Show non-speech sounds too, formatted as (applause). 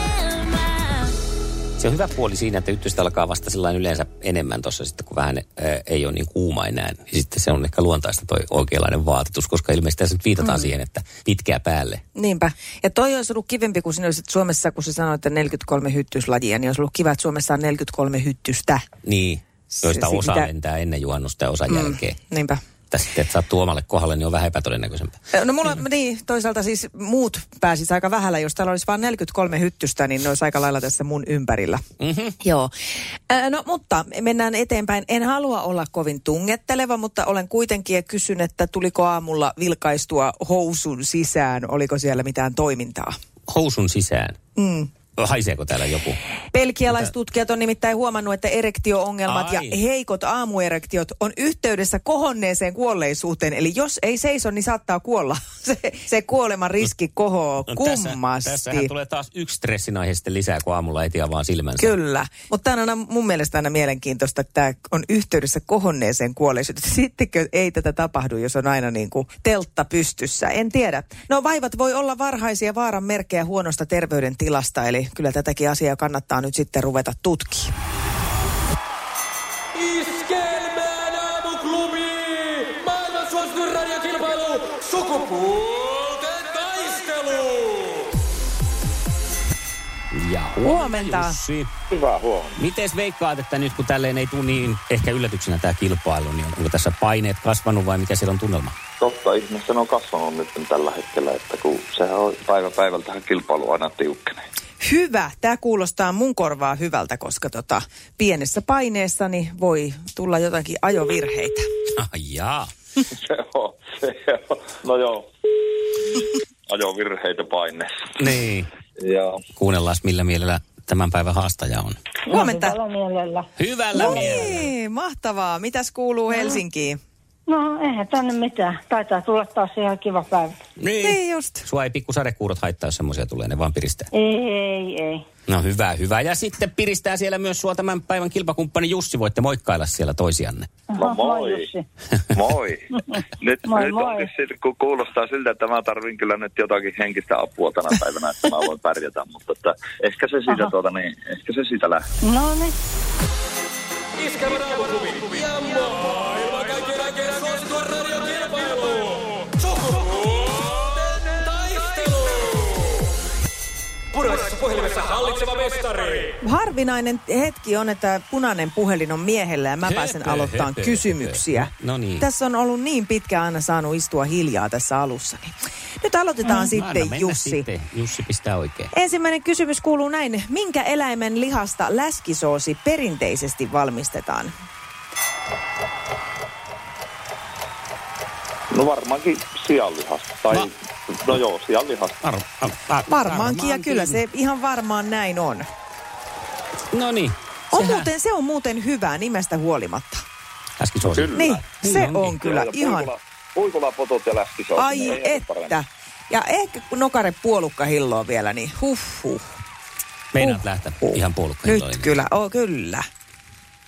Se on hyvä puoli siinä, että ykköstä alkaa vasta sellainen yleensä enemmän tuossa sitten, kun vähän ää, ei ole niin kuuma enää. Niin sitten se on ehkä luontaista toi oikeanlainen vaatetus, koska ilmeisesti tässä nyt viitataan mm. siihen, että pitkää päälle. Niinpä. Ja toi olisi ollut kivempi, kun sinä olisit Suomessa, kun sä sanoit, että 43 hyttyslajia, niin olisi ollut kiva, että Suomessa on 43 hyttystä. Niin, Se- joista se osa pitää- lentää ennen juhannusta ja osa mm. jälkeen. Niinpä. Tai sitten, että sattuu omalle kohdalle, niin on vähän epätodennäköisempää. No mulla, mm. niin, toisaalta siis muut pääsis aika vähällä. Jos täällä olisi vain 43 hyttystä, niin ne olisi aika lailla tässä mun ympärillä. Mm-hmm. Joo. Äh, No mutta mennään eteenpäin. En halua olla kovin tungetteleva, mutta olen kuitenkin ja kysyn, että tuliko aamulla vilkaistua housun sisään? Oliko siellä mitään toimintaa? Housun sisään. Mm. Haiseeko täällä joku? Belgialaistutkijat on nimittäin huomannut, että erektioongelmat ja Ai. heikot aamuerektiot on yhteydessä kohonneeseen kuolleisuuteen. Eli jos ei seiso, niin saattaa kuolla. (laughs) Se, se kuoleman riski kohoaa kummasti. No, Tässä, tässähän tulee taas yksi stressin aihe sitten lisää, kun aamulla ei tiedä vaan silmänsä. Kyllä, mutta tämä on aina, mun mielestä aina mielenkiintoista, että tämä on yhteydessä kohonneeseen kuolleisuuteen. (laughs) Sittenkö ei tätä tapahdu, jos on aina niin kuin teltta pystyssä? En tiedä. No vaivat voi olla varhaisia vaaran merkkejä huonosta terveydentilasta, eli kyllä tätäkin asiaa kannattaa nyt sitten ruveta tutkimaan. Iskelmään aamuklubi! Maailman suosituin radiokilpailu! Sukupuolten taistelu! Ja Huomenta. Jussi. Hyvää huomenta. Mites veikkaat, että nyt kun tälleen ei tule niin ehkä yllätyksenä tämä kilpailu, niin onko tässä paineet kasvanut vai mikä siellä on tunnelma? (laughs) Totta ihmeessä ne on kasvanut nyt tällä hetkellä, että kun sehän on päivä päivältähän kilpailu aina tiukkenee. (laughs) Hyvä. Tämä kuulostaa mun korvaa hyvältä, koska tota, pienessä paineessa niin voi tulla jotakin ajovirheitä. Ah, jaa. Se on, se on. No (laughs) joo. Ajo virheitä paineessa. Niin. Joo. Kuunnellaan, millä mielellä tämän päivän haastaja on. Huomenta. Hyvällä mielellä. Hyvällä No mielellä. niin, mahtavaa. Mitäs kuuluu Helsinkiin? No eihän tänne mitään. Taitaa tulla taas ihan kiva päivä. Niin just. Sua ei pikku sadekuurot haittaa, jos semmoisia tulee, ne vaan piristää. Ei, ei, ei. No hyvä, hyvä. Ja sitten piristää siellä myös sua tämän päivän kilpakumppani Jussi. Voitte moikkailla siellä toisianne. No moi. moi. Jussi. (laughs) Moi. Nyt, Moi, nyt moi. onkin sit, kun kuulostaa siltä, että mä tarvin kyllä nyt jotakin henkistä apua tänä päivänä, että mä voin pärjätä, mutta että ehkä se siitä, tuota, niin, ehkä se siitä lähtee. No niin. Iskelmän aamuklubi! Ja maailman kaikkien aikeen suosituin radiokilpailu! Sukupuolten taistelu! Puraisessa puhelimessa hallitseva mestari! Harvinainen hetki on, että punainen puhelin on miehellä ja mä Höpö, pääsen aloittamaan höpö, kysymyksiä. höpö. No niin. Tässä on ollut niin pitkään aina saanut istua hiljaa tässä alussa. niin Nyt aloitetaan No, sitten anna mennä Jussi. Sitten. Jussi pistää oikein. Ensimmäinen kysymys kuuluu näin. Minkä eläimen lihasta läskisoosi perinteisesti valmistetaan? No varmaankin sianlihasta. Tai, No. no, no joo, sianlihasta. Ar- ar- ar- Varmaankin ja kyllä se ihan varmaan näin on. No niin. on Sehän- muuten, se on muuten hyvä nimestä huolimatta. Äsken se on Kyllä. Niin, Niin se onkin. on kyllä Ja ihan. Puikula, puikulapotot ja lähtisousi. ne Ai ei ole parempi. että. Ja ehkä kun nokare puolukka hilloa vielä, niin huh huh. Meinaat lähteä ihan puolukkaan. Nyt kyllä, oh, kyllä.